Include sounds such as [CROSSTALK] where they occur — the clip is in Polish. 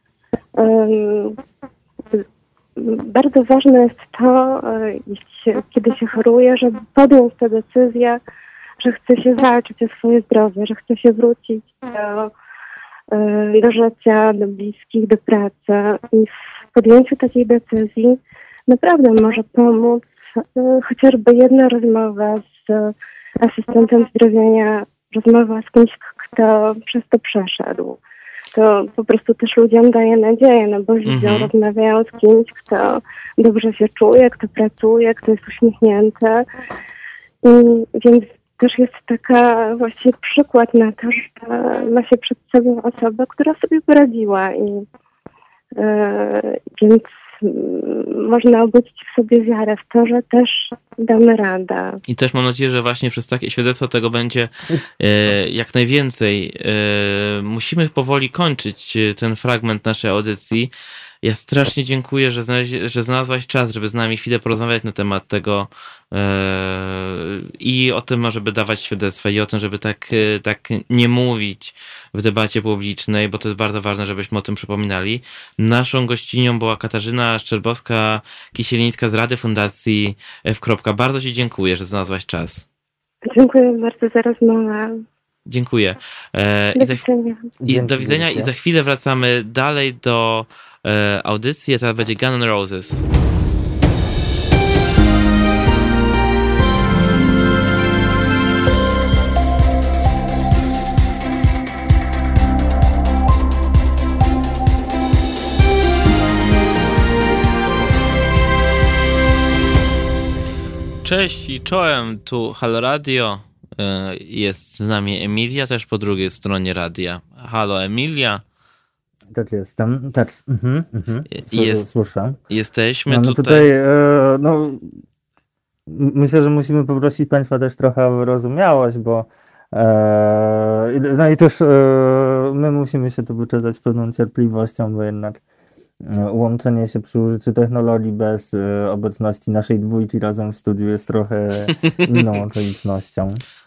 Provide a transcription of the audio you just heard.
e, bardzo ważne jest to, kiedy się choruje, żeby podjąć tę decyzję, że chce się walczyć o swoje zdrowie, że chce się wrócić do, do życia, do bliskich, do pracy. I podjęciu takiej decyzji naprawdę może pomóc e, chociażby jedna rozmowa z asystentem zdrowienia, rozmowa z kimś, kto przez to przeszedł. To po prostu też ludziom daje nadzieję, no bo widzą, mhm. rozmawiają z kimś, kto dobrze się czuje, kto pracuje, kto jest uśmiechnięty. I więc też jest taka właściwie przykład na to, że ma się przed sobą osobę, która sobie poradziła i E, więc mm, można obudzić w sobie wiarę w to, że też damy radę. I też mam nadzieję, że właśnie przez takie świadectwo tego będzie e, jak najwięcej. E, musimy powoli kończyć ten fragment naszej audycji. Ja strasznie dziękuję, że, że znalazłaś czas, żeby z nami chwilę porozmawiać na temat tego e, i o tym, żeby dawać świadectwa i o tym, żeby tak, e, tak nie mówić w debacie publicznej, bo to jest bardzo ważne, żebyśmy o tym przypominali. Naszą gościnią była Katarzyna Szczerbowska-Kisielińska z Rady Fundacji F. Bardzo Ci dziękuję, że znalazłaś czas. Dziękuję bardzo za rozmowę. Dziękuję. E, do, I, za, i do widzenia i za chwilę wracamy dalej do e, audycji, a teraz będzie Gun N' Roses. Cześć i czołem, tu Halo Radio. E, jest z nami Emilia, też po drugiej stronie radia. Halo Emilia. Tak jestem, tak. Mhm, mhm. Jest, Słyszę. Jesteśmy no, no tutaj. tutaj e, no, myślę, że musimy poprosić Państwa też trochę o wyrozumiałość, bo e, no i też e, my musimy się tu wyczezać pewną cierpliwością, bo jednak e, łączenie się przy użyciu technologii bez e, obecności naszej dwójki razem w studiu jest trochę [LAUGHS] inną okolicznością.